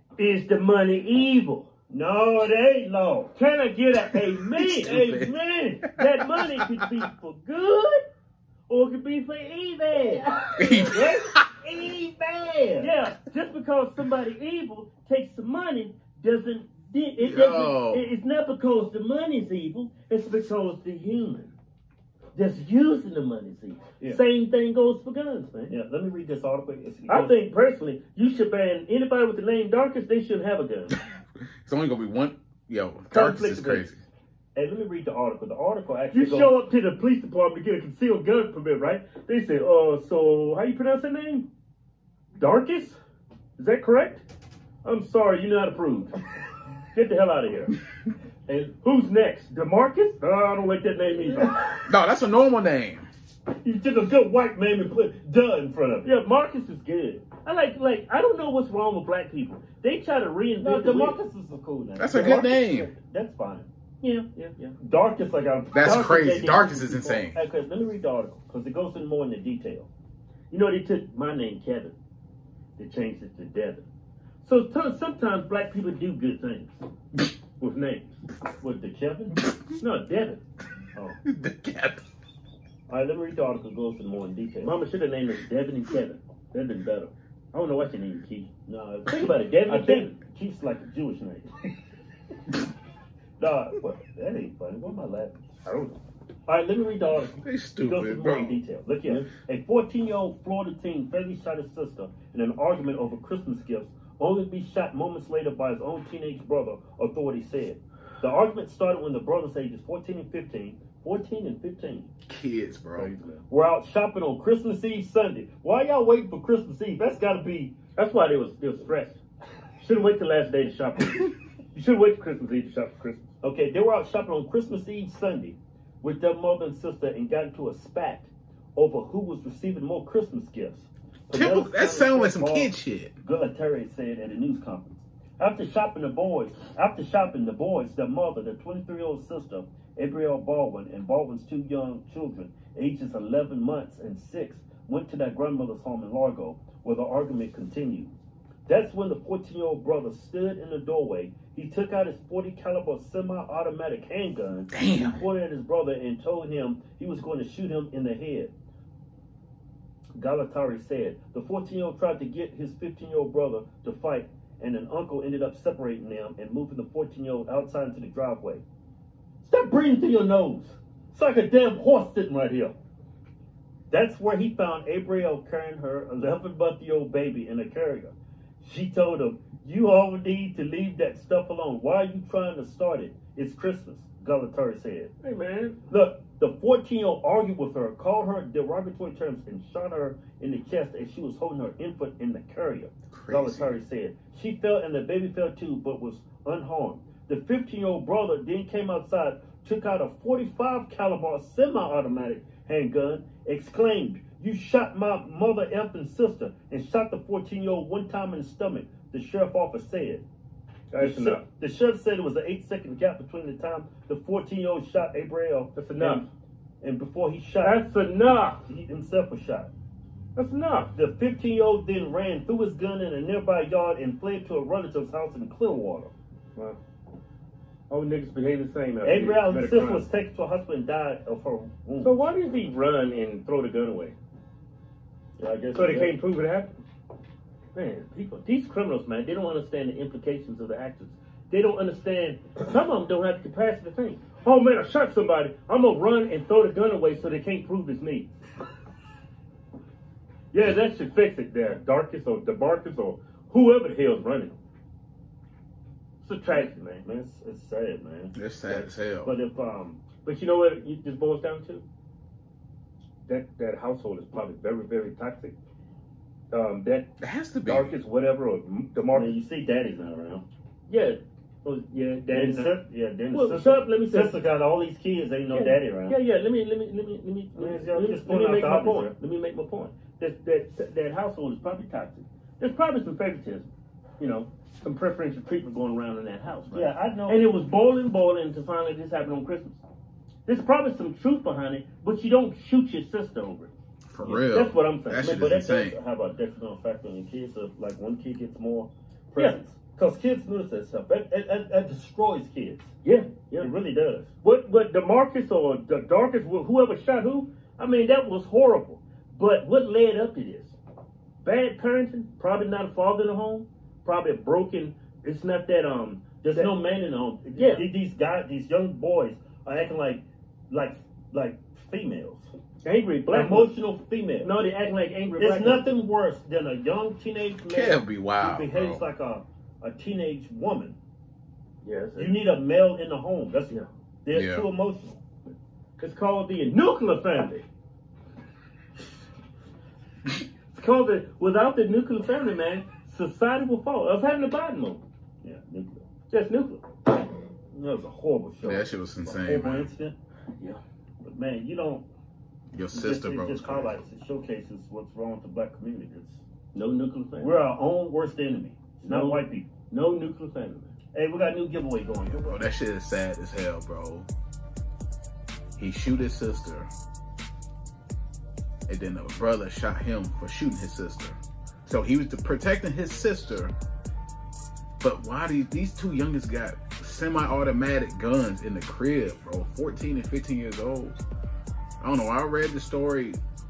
Is the money evil? No, it ain't Lord. Can I get an amen? Amen. That money could be for good or it could be for evil. Amen. Yeah, just because somebody evil takes the money doesn't. It, it Yo. doesn't. it- It's not because the money's evil. It's because the human that's using the money's evil. Yeah. Same thing goes for guns, man. Yeah, let me read this article. It's, I think personally, you should ban anybody with the name Darkest. They shouldn't have a gun. It's only gonna be one. Yo, darkest is crazy. Hey, let me read the article. The article actually You goes, show up to the police department to get a concealed gun permit, right? They say, "Oh, so how you pronounce that name? Darkest? Is that correct? I'm sorry, you're not approved. Get the hell out of here." And who's next? Demarcus? Uh, I don't like that name either. No, that's a normal name. You took a good white name and put "duh" in front of it. yeah, Marcus is good. I like, like, I don't know what's wrong with black people. They try to reinvent No, the wheel. Demarcus is a cool name. That's a good name. That's fine. Yeah, yeah, yeah. Darkest, like I'm. That's Darkest crazy. they did Darkest before. is insane. Okay, let me read the article because it goes in more into detail. You know, they took my name, Kevin. They changed it to Devin. So t- sometimes black people do good things with names. With the Kevin. No, Devin. Oh. the cat. All right, let me read the article. It goes in more in detail. Mama should have named it Devin and Kevin. That'd been better. I don't know why she named Keith. No, Think about it, Devin I and Kevin. Keith's like a Jewish name. no, what? That ain't funny. What am I laughing? I don't know. All right, let me read the article. They stupid, goes into more in detail. Look here. A 14-year-old Florida teen fatally shot his sister in an argument over Christmas gifts, only to be shot moments later by his own teenage brother, authorities said. The argument started when the brothers ages 14 and 15, 14 and 15, Kids, bro. were out shopping on Christmas Eve Sunday. Why y'all waiting for Christmas Eve? That's got to be That's why they was they was fresh. Shouldn't wait till last day to shop. you should waited till Christmas Eve to shop for Christmas. Okay, they were out shopping on Christmas Eve Sunday with their mother and sister and got into a spat over who was receiving more Christmas gifts. Typical, that sounds like some kid shit. Gualtieri said at a news conference. After shopping the boys, after shopping the boys, their mother, their 23-year-old sister, Abrielle Baldwin, and Baldwin's two young children, ages 11 months and 6, went to their grandmother's home in Largo, where the argument continued. That's when the 14-year-old brother stood in the doorway. He took out his 40 caliber semi-automatic handgun. Damn. pointed at his brother and told him he was going to shoot him in the head. Gualtieri said. The 14 year old tried to get his 15 year old brother to fight, and an uncle ended up separating them and moving the 14 year old outside into the driveway. Stop breathing through your nose. It's like a damn horse sitting right here. That's where he found Abrielle carrying her 11 month year old baby in a carrier. She told him, You all need to leave that stuff alone. Why are you trying to start it? It's Christmas, Gualtieri said. Hey man, Look, the 14 year old argued with her, called her derogatory terms, and shot her in the chest as she was holding her infant in the carrier. Gualtieri said. She fell and the baby fell too, but was unharmed. The 15 year old brother then came outside, took out a 45 caliber semi automatic handgun, exclaimed, You shot my mother, effing sister, and shot the 14 year old one time in the stomach, the sheriff officer said. That's the, enough. sheriff- the said it was an eight second gap between the time the 14 year old shot Abrielle That's enough. and, and before he shot That's enough. he himself was shot. That's enough. The 15 year old then ran, threw his gun in a nearby yard, and fled to a relative's house in Clearwater. Well, all niggas behave the same. out here. Abrielle's Commit a sister was taken to a hospital and died of her wounds. So why did he run and throw the gun away? Yeah, I guess So they can't prove it happened. Man, people, these criminals, man, they don't understand the implications of the actions. They don't understand. Some of them don't have the capacity to think. Oh man, I shot somebody. I'm gonna run and throw the gun away so they can't prove it's me. Yeah, that should fix it there, Darkest or DeBarkis or whoever the hell's running. It's a tragedy, man. Man, it's, it's sad, man. It's sad as hell. But if um, But you know what it just boils down to? That that household is probably very, very toxic. Um, that it has to be. Darkest, whatever, or I mean, you see, Daddy's not around. Yeah. Oh, yeah, Then daddy's not- yeah, then Well, sister, shut up, let me say- sister got all these kids. Ain't no yeah, daddy around. Yeah, yeah. Let me, let me, let me, let me, Man, let y'all me, let me make my point. here. Let me make my point. That, that that household is probably toxic. There's probably some favoritism, you know, some preferential treatment going around in that house. Right? Yeah, I know. And it was boiling, boiling to finally this happened on Christmas. There's probably some truth behind it, but you don't shoot your sister over it. For real. that's what I'm saying. That but that insane. does have a detrimental factor on your kids. If like one kid gets more presents, because kids notice that stuff. That, that, that, that destroys kids. Yeah, yeah. It really does. What what Demarcus or the darkest whoever shot who? I mean that was horrible. But what led up to this? Bad parenting, probably not a father in the home, probably a broken it's not that um There's that- no man in the home. Yeah. These- These guys, these young boys, are acting like like like females, angry black emotional female. No, they act like angry There's black nothing worse than a young teenage man Kev be wild, who behaves bro. like a, a teenage woman. Yes. You need a male in the home. That's Yeah. they're Yeah. too emotional. It's called the nuclear family. it's called the without the nuclear family, man, society will fall. I was having a Biden moment. Yeah, nuclear. Just nuclear. That was a horrible show. Yeah, that shit was A insane, horrible man. incident. Yeah. But man, you don't. Your sister, just, bro. It just highlights, it showcases what's wrong with the black community. It's, No nuclear family. we're our own worst enemy. It's not No. white people. no nuclear family. Hey, we got a new giveaway going here. Bro, that shit is sad as hell, bro. He shoot his sister, and then the brother shot him for shooting his sister. So he was protecting his sister, but why these these two youngest got semi-automatic guns in the crib, bro? 14 and 15 years old. I don't know. I read the story